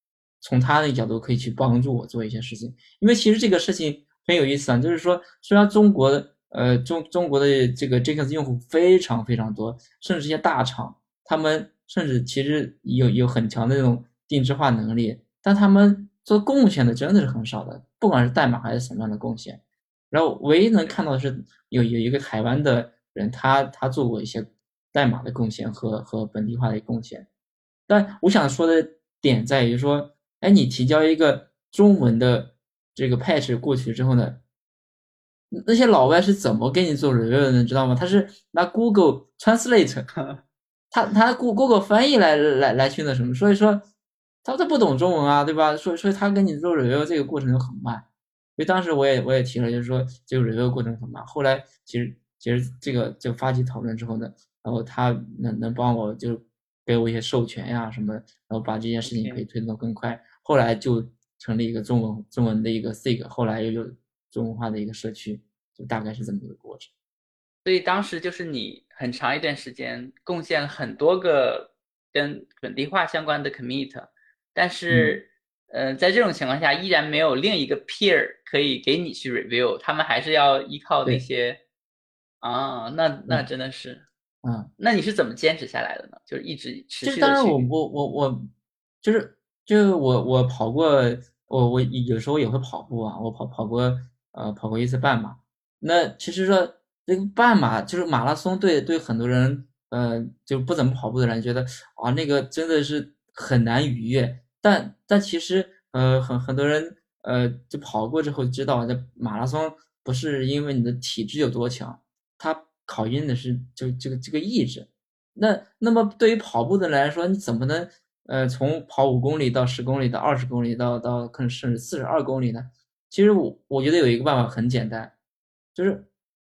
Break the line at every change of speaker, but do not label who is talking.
从他的角度可以去帮助我做一些事情，因为其实这个事情很有意思啊，就是说虽然中国的呃中中国的这个 JACs 用户非常非常多，甚至一些大厂，他们甚至其实有有很强的这种定制化能力，但他们做贡献的真的是很少的，不管是代码还是什么样的贡献。然后唯一能看到的是有有一个台湾的人，他他做过一些代码的贡献和和本地化的贡献。但我想说的点在于说，哎，你提交一个中文的这个 patch 过去之后呢，那些老外是怎么给你做 review 的，你知道吗？他是拿 Google Translate，他他 Go Google 翻译来来来去那什么，所以说他他不懂中文啊，对吧？所以所以他跟你做 review 这个过程就很慢。因为当时我也我也提了，就是说这个 review 过程很慢。后来其实其实这个就发起讨论之后呢，然后他能能帮我就给我一些授权呀什么，然后把这件事情可以推动更快。后来就成立一个中文中文的一个 SIG，后来又有中文化的一个社区，就大概是这么一个过程。
所以当时就是你很长一段时间贡献了很多个跟本地化相关的 commit，但是，嗯、呃，在这种情况下依然没有另一个 peer 可以给你去 review，他们还是要依靠那些啊，那那真的是，
嗯，
那你是怎么坚持下来的呢？就是一直持
就是当然我我我我就是就是我我跑过我我有时候也会跑步啊，我跑跑过呃跑过一次半马。那其实说这个半马就是马拉松，对对很多人呃就不怎么跑步的人觉得啊那个真的是很难逾越，但但其实呃很很多人呃就跑过之后知道，这马拉松不是因为你的体质有多强，它考验的是就这个这个意志。那那么对于跑步的人来说，你怎么能呃从跑五公里到十公里到二十公里到到可能甚至四十二公里呢？其实我我觉得有一个办法很简单，就是